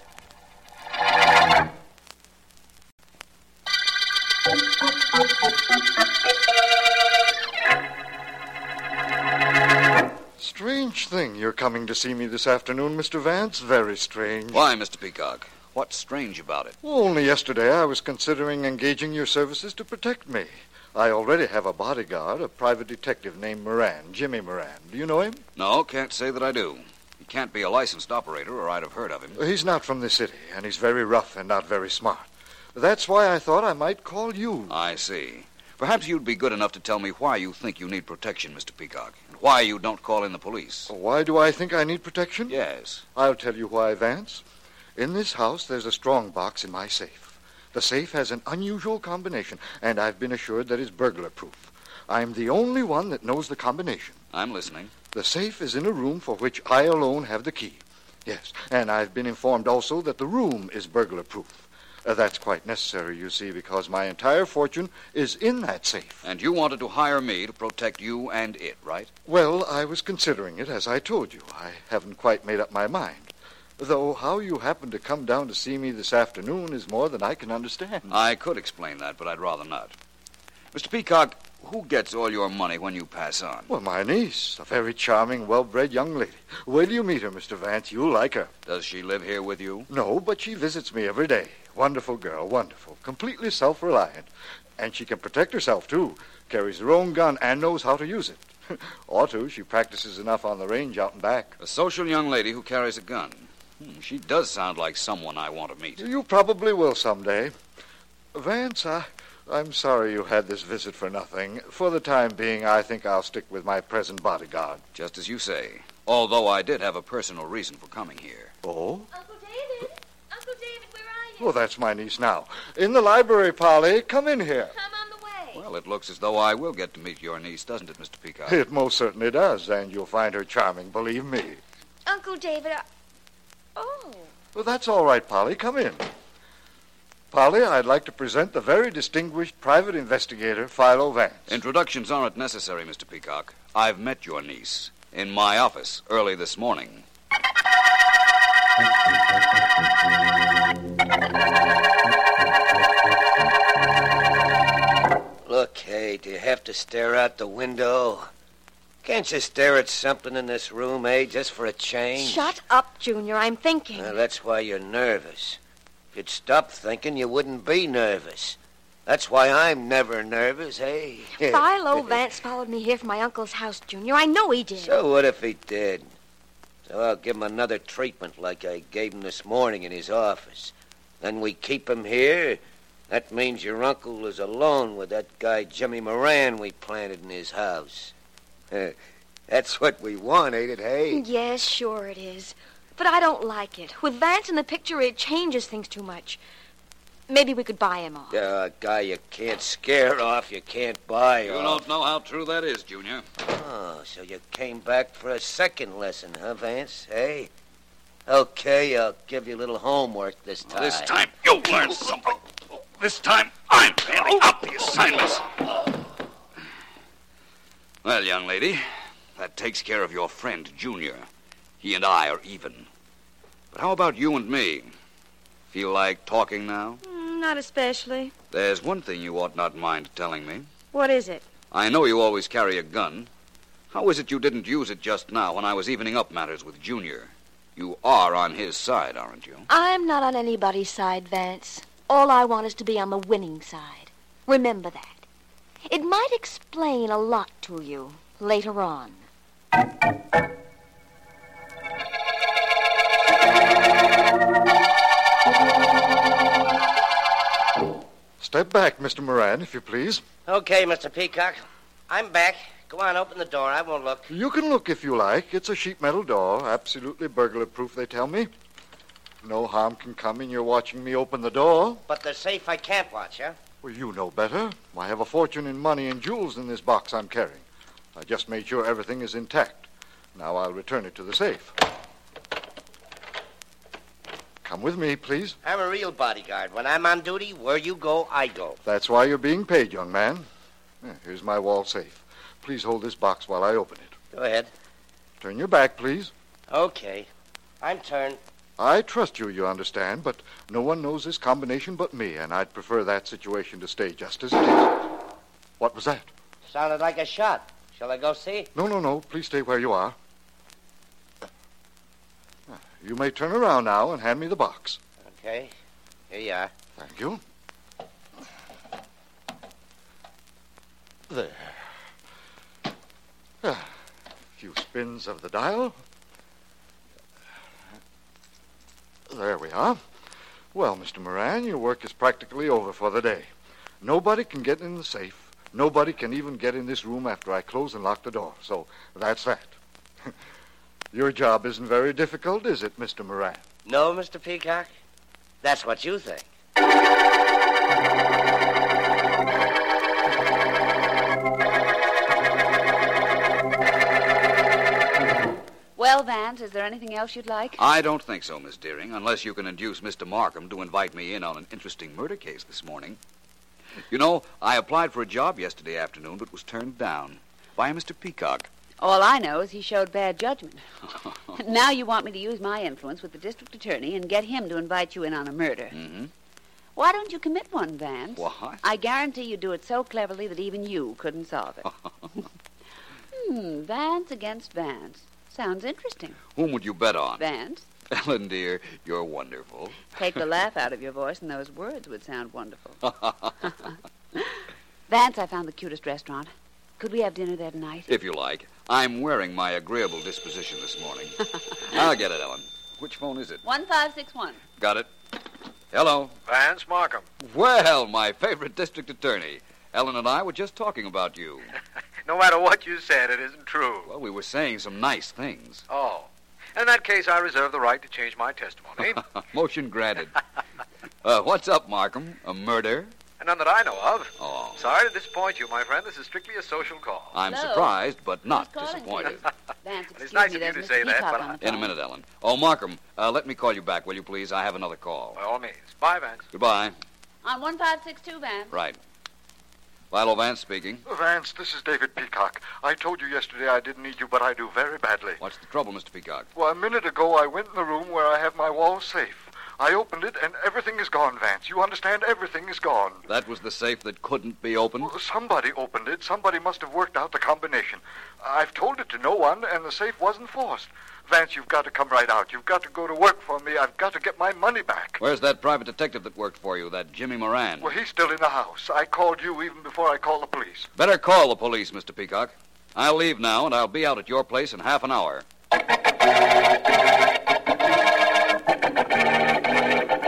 Coming to see me this afternoon, Mr. Vance. Very strange. Why, Mr. Peacock? What's strange about it? Only yesterday I was considering engaging your services to protect me. I already have a bodyguard, a private detective named Moran, Jimmy Moran. Do you know him? No, can't say that I do. He can't be a licensed operator, or I'd have heard of him. Uh, he's not from the city, and he's very rough and not very smart. That's why I thought I might call you. I see. Perhaps you'd be good enough to tell me why you think you need protection, Mr. Peacock, and why you don't call in the police. Why do I think I need protection? Yes. I'll tell you why, Vance. In this house, there's a strong box in my safe. The safe has an unusual combination, and I've been assured that it's burglar proof. I'm the only one that knows the combination. I'm listening. The safe is in a room for which I alone have the key. Yes, and I've been informed also that the room is burglar proof. Uh, that's quite necessary, you see, because my entire fortune is in that safe. And you wanted to hire me to protect you and it, right? Well, I was considering it, as I told you. I haven't quite made up my mind. Though how you happened to come down to see me this afternoon is more than I can understand. I could explain that, but I'd rather not. Mr. Peacock, who gets all your money when you pass on? Well, my niece, a very charming, well-bred young lady. Wait till you meet her, Mr. Vance. You'll like her. Does she live here with you? No, but she visits me every day. Wonderful girl, wonderful. Completely self-reliant. And she can protect herself, too. Carries her own gun and knows how to use it. Ought to. She practices enough on the range out and back. A social young lady who carries a gun. Hmm, she does sound like someone I want to meet. You probably will someday. Vance, I, I'm sorry you had this visit for nothing. For the time being, I think I'll stick with my present bodyguard. Just as you say. Although I did have a personal reason for coming here. Oh? Uncle David? Uncle David, where are you? Well, that's my niece now. In the library, Polly. Come in here. I'm on the way. Well, it looks as though I will get to meet your niece, doesn't it, Mr. Peacock? It most certainly does, and you'll find her charming, believe me. Uncle David, I... Oh. Well, that's all right, Polly. Come in. Polly, I'd like to present the very distinguished private investigator, Philo Vance. Introductions aren't necessary, Mr. Peacock. I've met your niece in my office early this morning. Look, hey, do you have to stare out the window? Can't you stare at something in this room, eh, just for a change? Shut up, Junior. I'm thinking. Well, that's why you're nervous. If you'd stop thinking, you wouldn't be nervous. That's why I'm never nervous, eh? Philo Vance followed me here from my uncle's house, Junior. I know he did. So what if he did? So I'll give him another treatment like I gave him this morning in his office. Then we keep him here. That means your uncle is alone with that guy Jimmy Moran we planted in his house. That's what we want, ain't it, hey? Yes, sure it is. But I don't like it. With Vance in the picture, it changes things too much. Maybe we could buy him off. Uh, a guy you can't scare off, you can't buy You off. don't know how true that is, Junior. Oh, so you came back for a second lesson, huh, Vance? Hey? Okay, I'll give you a little homework this time. This time you'll learn something. This time I'm handing out the assignments. Well, young lady, that takes care of your friend, Junior. He and I are even. But how about you and me? Feel like talking now? Not especially. There's one thing you ought not mind telling me. What is it? I know you always carry a gun. How is it you didn't use it just now when I was evening up matters with Junior? You are on his side, aren't you? I'm not on anybody's side, Vance. All I want is to be on the winning side. Remember that. It might explain a lot to you later on. Step back, Mr. Moran, if you please. Okay, Mr. Peacock. I'm back. Go on, open the door. I won't look. You can look if you like. It's a sheet metal door, absolutely burglar proof, they tell me. No harm can come in your watching me open the door. But the safe I can't watch, huh? Well, you know better. I have a fortune in money and jewels in this box I'm carrying. I just made sure everything is intact. Now I'll return it to the safe. Come with me, please. I'm a real bodyguard. When I'm on duty, where you go, I go. That's why you're being paid, young man. Here's my wall safe. Please hold this box while I open it. Go ahead. Turn your back, please. Okay. I'm turned. I trust you, you understand, but no one knows this combination but me, and I'd prefer that situation to stay just as it is. What was that? Sounded like a shot. Shall I go see? No, no, no. Please stay where you are. You may turn around now and hand me the box. Okay. Here you are. Thank you. There. Ah, A few spins of the dial. There we are. Well, Mr. Moran, your work is practically over for the day. Nobody can get in the safe, Nobody can even get in this room after I close and lock the door. So that's that. Your job isn't very difficult, is it, Mr. Moran? No, Mr. Peacock? That's what you think. Well, Vance, is there anything else you'd like? I don't think so, Miss Deering, unless you can induce Mr. Markham to invite me in on an interesting murder case this morning. You know, I applied for a job yesterday afternoon, but was turned down by Mr. Peacock. All I know is he showed bad judgment. now you want me to use my influence with the district attorney and get him to invite you in on a murder. Mm-hmm. Why don't you commit one, Vance? What? I guarantee you'd do it so cleverly that even you couldn't solve it. hmm, Vance against Vance. Sounds interesting. Whom would you bet on? Vance, Ellen, dear, you're wonderful. take the laugh out of your voice and those words would sound wonderful. Vance, I found the cutest restaurant. Could we have dinner there tonight? If you like. I'm wearing my agreeable disposition this morning. I'll get it, Ellen. Which phone is it? 1561. Got it. Hello. Vance Markham. Well, my favorite district attorney. Ellen and I were just talking about you. No matter what you said, it isn't true. Well, we were saying some nice things. Oh. In that case, I reserve the right to change my testimony. Motion granted. Uh, what's up, Markham? A murder? None that I know of. Oh, Sorry to disappoint you, my friend. This is strictly a social call. I'm Hello? surprised, but not Who's disappointed. Vance, It's nice me, of you to Mr. say that, but I- In a minute, Ellen. Oh, Markham, uh, let me call you back, will you please? I have another call. By all means. Bye, Vance. Goodbye. On 1562, Vance. Right. Philo Vance speaking. Vance, this is David Peacock. I told you yesterday I didn't need you, but I do very badly. What's the trouble, Mr. Peacock? Well, a minute ago I went in the room where I have my wall safe. I opened it and everything is gone, Vance. You understand? Everything is gone. That was the safe that couldn't be opened? Well, somebody opened it. Somebody must have worked out the combination. I've told it to no one, and the safe wasn't forced. Vance, you've got to come right out. You've got to go to work for me. I've got to get my money back. Where's that private detective that worked for you, that Jimmy Moran? Well, he's still in the house. I called you even before I called the police. Better call the police, Mr. Peacock. I'll leave now, and I'll be out at your place in half an hour.